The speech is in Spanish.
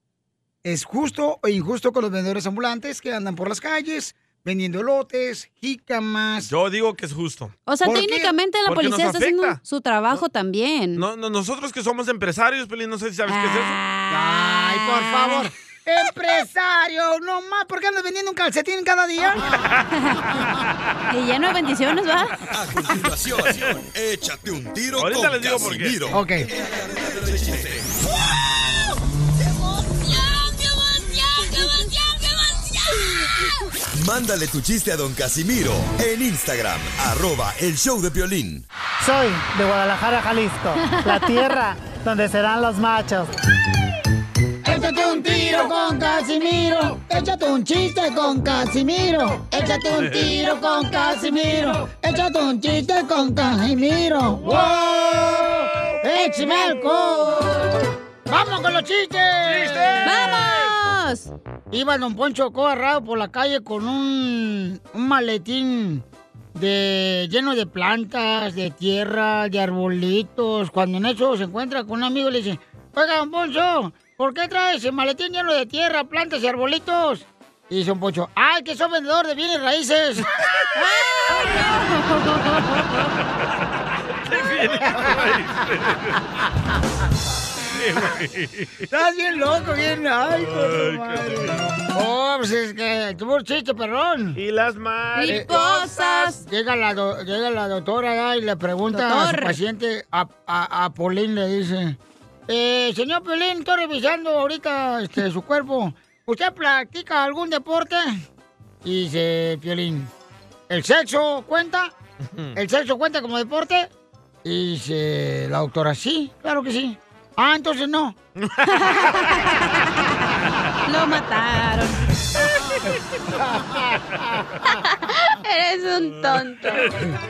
¿Es justo o injusto con los vendedores ambulantes que andan por las calles vendiendo lotes, jícamas? Yo digo que es justo. O sea, ¿Por qué? técnicamente la Porque policía nos está haciendo afecta. su trabajo también. No, no, nosotros que somos empresarios, Pelín, no sé si sabes qué Ah. es Ay, por favor. Empresario, no más, ¿por qué andas vendiendo un calcetín cada día? y ya no hay bendiciones, ¿va? Continuación, échate un tiro Ahorita con les digo por qué. Casimiro. Ok. Mándale tu chiste a don Casimiro en Instagram, arroba el show de Piolín. Soy de Guadalajara, Jalisco, la tierra donde serán los machos. Échate un tiro con Casimiro. Échate un chiste con Casimiro. Échate un tiro con Casimiro. Échate un chiste con Casimiro. ¡Wow! ¡Échame alcohol! ¡Vamos con los chistes! ¡Vamos! Iba Don Poncho Cobarrado por la calle con un, un maletín de lleno de plantas, de tierra, de arbolitos. Cuando en eso se encuentra con un amigo y le dice, oiga, Don Poncho, ¿por qué traes ese maletín lleno de tierra, plantas y arbolitos? Y dice Don Poncho, ¡ay, que soy vendedor de bienes raíces! Estás bien loco, bien. Ay, por su madre. Oh, pues es que tuvo un chiste, perrón. Y las mariposas. cosas. Llega la, do- llega la doctora ¿verdad? y le pregunta a Doctor. su paciente, a, a, a Polín le dice: eh, Señor Polín, estoy revisando ahorita este, su cuerpo. ¿Usted practica algún deporte? Y dice Piolín: ¿El sexo cuenta? ¿El sexo cuenta como deporte? Y dice la doctora: Sí, claro que sí. Ah, entonces no. Lo mataron. Eres un tonto.